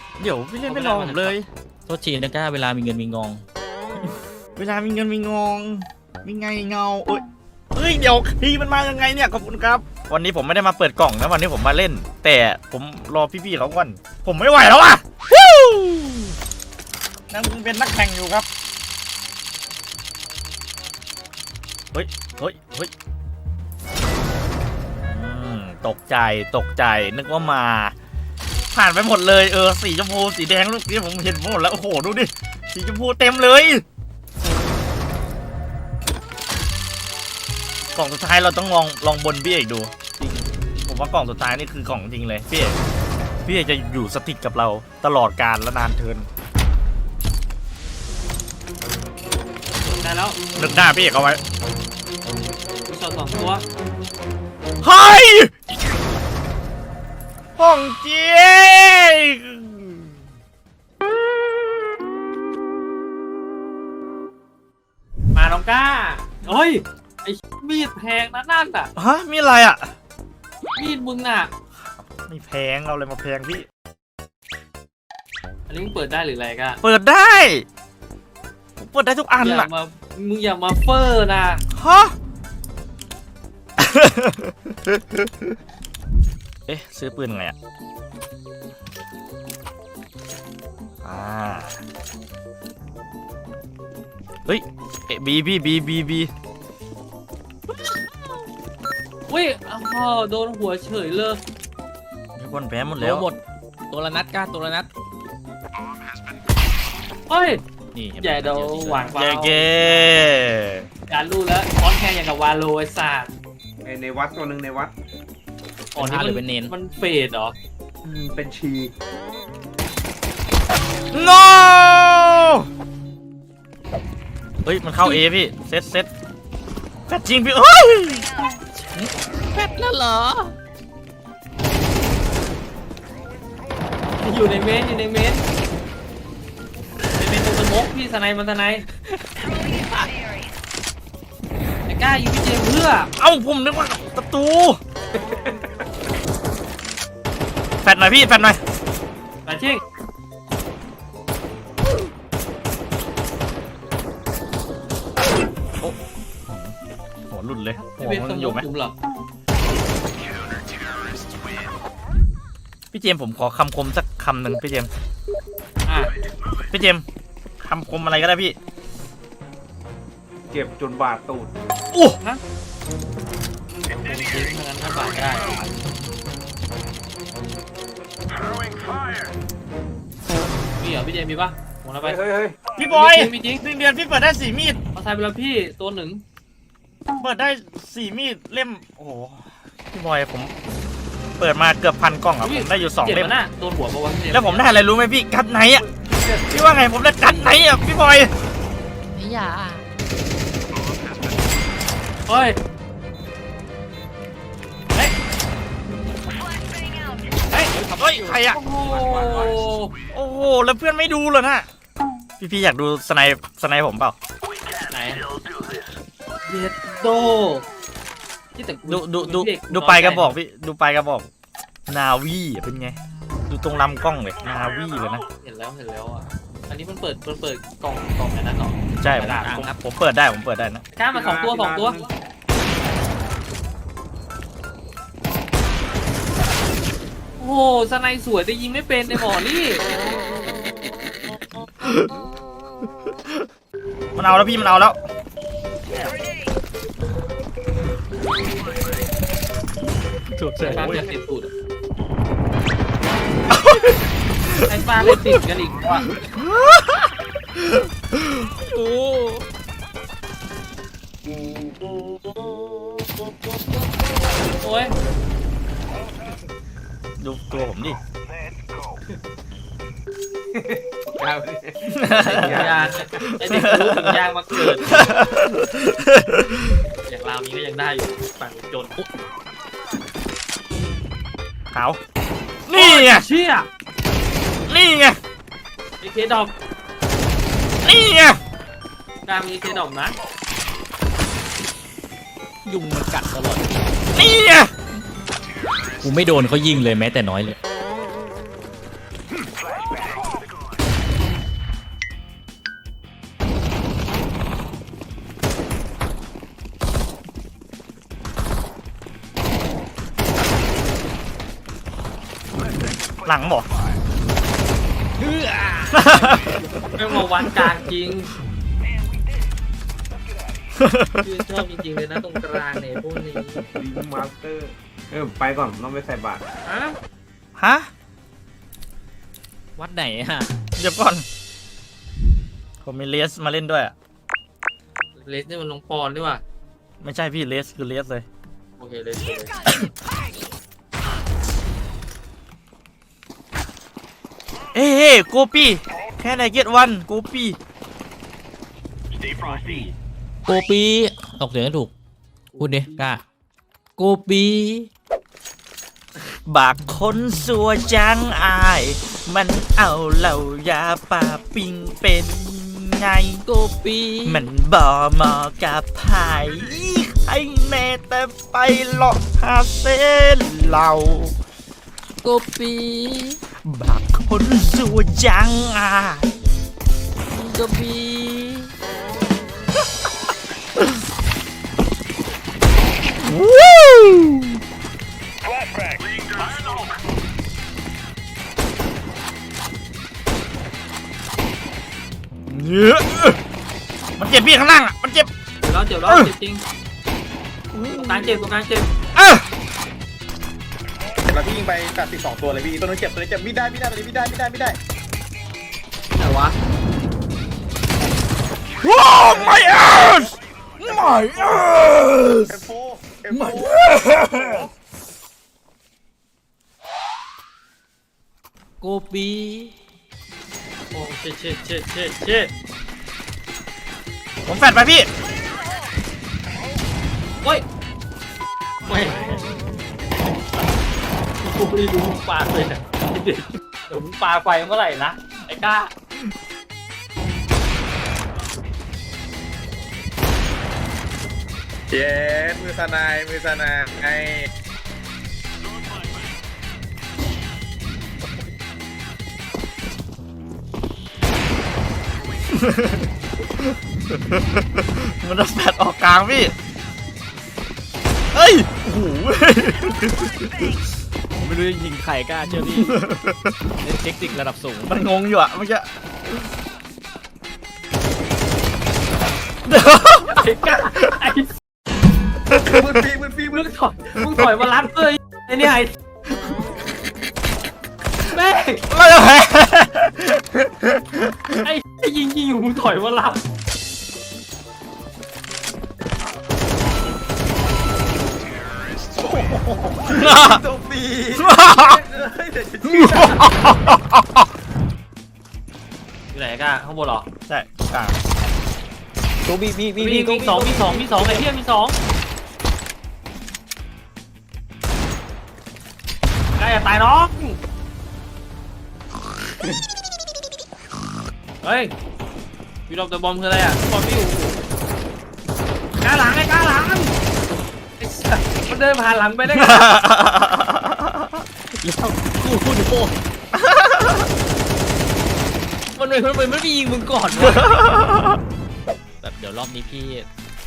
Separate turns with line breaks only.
เดี๋ยวพี่เล่นไม่รอผมเลย
โทษทีนะก้าเวลามีเงินมีงอง
เวลามีเงินมีงอง มีไงเงาเอ้ยเฮ้ยเดี๋ยวพี่มันมายังไงเนี่ยขอบคุณครับ วันนี้ผมไม่ได้มาเปิดกล่องนะวันนี้ผมมาเล่น แต่ผมรอพี่ๆเขาก่อนผมไม่ไหวแล้วอะวู้นั่งเป็นนักแข่งอยู่ครับเฮ้ยเฮ้ยเฮ้ยอืม ตกใจตกใจนึกว่ามา ผ่านไปหมดเลยเออสีชมพูสีแดงลูกนี้ผมเห็นหมดแล้วโอ้โหดูดิสีชมพูเต็มเลยกล่องสุดท้ายเราต้องลองลองบนพี่เอกดูจริงผมว่ากล่องสุดท้ายนี่คือกล่องจริงเลยพี่เอกพี่เอกจะอยู่สถิตกับเราตลอดกาลและนานเทิน
ได้แล้ว
นึกหน้าพี่เอกเอาไว้
มีช็อตสองตัว
เฮ้ยห้องเจ๊ก
มาน้องก้าเฮ้ย ไอ้มีดแพงนะนั่นอะ
ฮะ มีอะไรอะ
มีดมึงน่ะ
ไม่แพงเอาอะไรมาแพงพี่
อันนี้มึงเปิดได้หรืออะไรก้า
เปิดได้ผมเปิดได้ทุกอัน
อย่า
อะ
มา มึงอย่ามาเฟอร์นะ
ฮะ เอ๊ะ ซื้อปืนไงอะ อ่า เฮ้ย เอ๊ะบีบีบีบีบี
เว้ยอ้าวโดนหัวเฉยเลย
ทุกคนแพ้หมด
แล้
แล้วว
หมด ตัวละนัดก้าตัวละนัด
เฮ้ย
นี่เห็นไหม
ใหญ่เดาหวานฟ้า
เย้เย้
การรู้แล้วคอนแทงอย่างกับวาโลไอ้สัตว์
ในในวัดตัวหนึ่งในวัด
อ๋อ
เป็น
นี่
พระห
มั
รือเป็นเนน
มันเฟดเหรอ
อืมเป็นชี
โนเฮ้ย มันเข้าเอพี่ เซตเซตแฟตจริงพี่เฮ้ย
แฟดแล้วเหรอ
อยู่ในเมนอยู่ในเมนในเมนเป็นสโมกพี่สไนมันสไน ไอ้ก้ายิงพี่เจมส์เพื่อ
เอ้าผมนึกว่าประตู แฟตหน่อยพี่แฟตหน่อย
มาชิง
หัวหลุดเลย
ใน
หัว
เมน
มั
ส
น
โม
อยู่
ก
ไหม
ผมเหรอ
พี่เจมส์ผมขอคำคมสักคำหนึ่งพี่เจมส์
อะ
พี่เจมส์คำคมอะไรก็ได้พี่
เก็บจนบาดตูด
อู้
ผมทิ้งเท่านั้นถ้าบาดได้มีเหรอพี่เจมส์มีปะหมดแล้วไป
เฮ้ยเฮ้ย
พี่บอย
มีจริง
หนึ่งเดือนพี่เปิดได้สี่มีด
เอาทายไปแล้วพี่ตัวหนึ่ง
เปิดได้สี่มีดเล่ม โอ้โห พี่บอยผม เปิดมาเกือบพันกล่องอะผมได้อยู่สอง
เจ็บ
เล่ม
มันน่ะโดนหัวปะวะพี่เจมส์
แล้วผมได้อะไรรู้ไหมพี่กัดไหนอะพี่ว่าไงผมได้กัดไหนอะพี่บอย
อย่า
เฮ้ย
เฮ้ยเฮ้ยใครอะ
โอ้โห
โอ้โหแล้วเพื่อนไม่ดูเลยนะพี่พี่อยากดูสไนป์สไนป์ผมเปล่า
ไหนเย็ดโดที่แต่
ดูดูดู
เด็
ดูปลายกระบอกพี่ดูปลายกระบอก นาวีอะเป็นไง ดูตรงลำกล้องเลยนาวีเลยนะ
เห็นแล้วเห็นแล้วอะ อันนี้มันเปิดมันเปิดกล่องกล่องอันนั้นเหรอ
ใช่ผม
กระดาษ
ผมผมเปิดได้ผมเปิดได้นะ
กล้ามาสองตัวสองตัวโอ้โหสไนสวยแต่ยิงไม่เป็นในหมอนี่
มันเอาแล้วพี่มันเอาแล้วถูกใจ
ไอ้ฟ้าจะติดตูดอะไอ้ฟ้าเลยติดกันอีกว่ะ
โอ้
โอ้ย
ดูตัวผมดิ
ก้าว
ยางไอเด็กรู้ถึงยางมาเกิดอย่างรานี้ก็ยังได้อยู่ฝั่งจนปุ๊บ
ขาวนี่ไง
เชี่ย
นี่ไง
ไอเคดอก
นี่ไง
กลางมีเคดอกนะ
ยุงมันกัดตลอด
นี่ไง
กูไม่โดนเขายิงเลยแม้แต่น้อยเลย
หลังบอก
ไม่มาวัดกลางจริงชื่นชอบจริงๆเลยนะตรงกลางเนี่ยพวกนี้
ลิงมาสเตอร์ เออ ไปก่อนต้องไปใส่บาตร
ฮะ
ฮะ
วัดไหนอะ
เดี๋ยวก่อน ผมมีเลสมาเล่นด้วยอะ
เลสนี่มันลงปอนด้วยว่ะ
ไม่ใช่พี่เลสคือเลสเลย
โอเคเลสเลย
เอ้เฮ้โกปี้แค่ไหนเกตวันโกปี้
โกปีออกเสียงให้ถูก พูดดิกล้าโกปี
บากคนสัวจังอาย มันเอาเหล่ายาป่าปิงเป็นไง
โกปี
มันบ่เหมาะกับไผ่ใครแน่แต่ไปหลอกหาเส้นเหล่า
โกปี
บากคนสัวจังอาย
โกปี
วู้เนื้อมันเจ็บพี่ข้างล่างอะ มันเจ็บ
เจ็บแล้วเจ็บแล้วเจ็บจริงตรงกลางเจ็บตรงกลางเจ็บ
เอ้า
แล้วพี่ยิงไปตัดสิบสองตัวเลยพี่ตัวนึงเจ็บตัวนี้เจ็บไม่ได้ไม่ได้ตัวนี้ไม่ได้ไม่ได้ไม่ได้
ไหนวะ
ว้าวไม่เอสไม่เอส
เอ็มโฟเอ็มโฟ
โกปี
โอ้เช็ดเช็ดเช็ดเช็ดเช็ด
ผมแฟดไปพี่
โอ้ยไม่ กูไม่ได้ดูมึงปาเลยนะเดี๋ยวมึงปาไฟเมื่อไหร่นะไอ้ก้า
เย้มือสนายมือสนายไง
มันจะแฟดออกกลางพี่ เอ้ย โอ้โห
ผม ไม่รู้จะยิงใครกล้าเชื่อพี่เล่นเทคนิคระดับสูง
มันงงอยู่อะเมื่อกี้
ไอ้ก้าไอ้
มือฟีมือฟีมื
มึ
อง
ถอยมึงถอยมารับเลยไอ้เนี่ยไอ้แม่ง
เราจะแพ้
ไอ้ไอ้ยิงยิงอยู่มึงถอยมารับ
ตัวฟีเฮ้ยเดี๋ยวจะ
อยู่ไหนก้าข้างบนเหรอ
ใช่กลาง
ตัวบีมี
มีมีมีสองมีสองมีสองไอ้เหี้ยมีสองใกล้จะตายน้องเฮ้ยวีดอมตัวบอมคืออะไรอะบอมไม่อยู่กล้าหลังไอ้กล้าหลังไอ้สัส มันเดินผ่านหลังไปได้ไง
แล้วกูพูดโดนมันไม่มันไม่ไม่ยิงมึงก่อนวะแบบเดี๋ยวรอบนี้พี่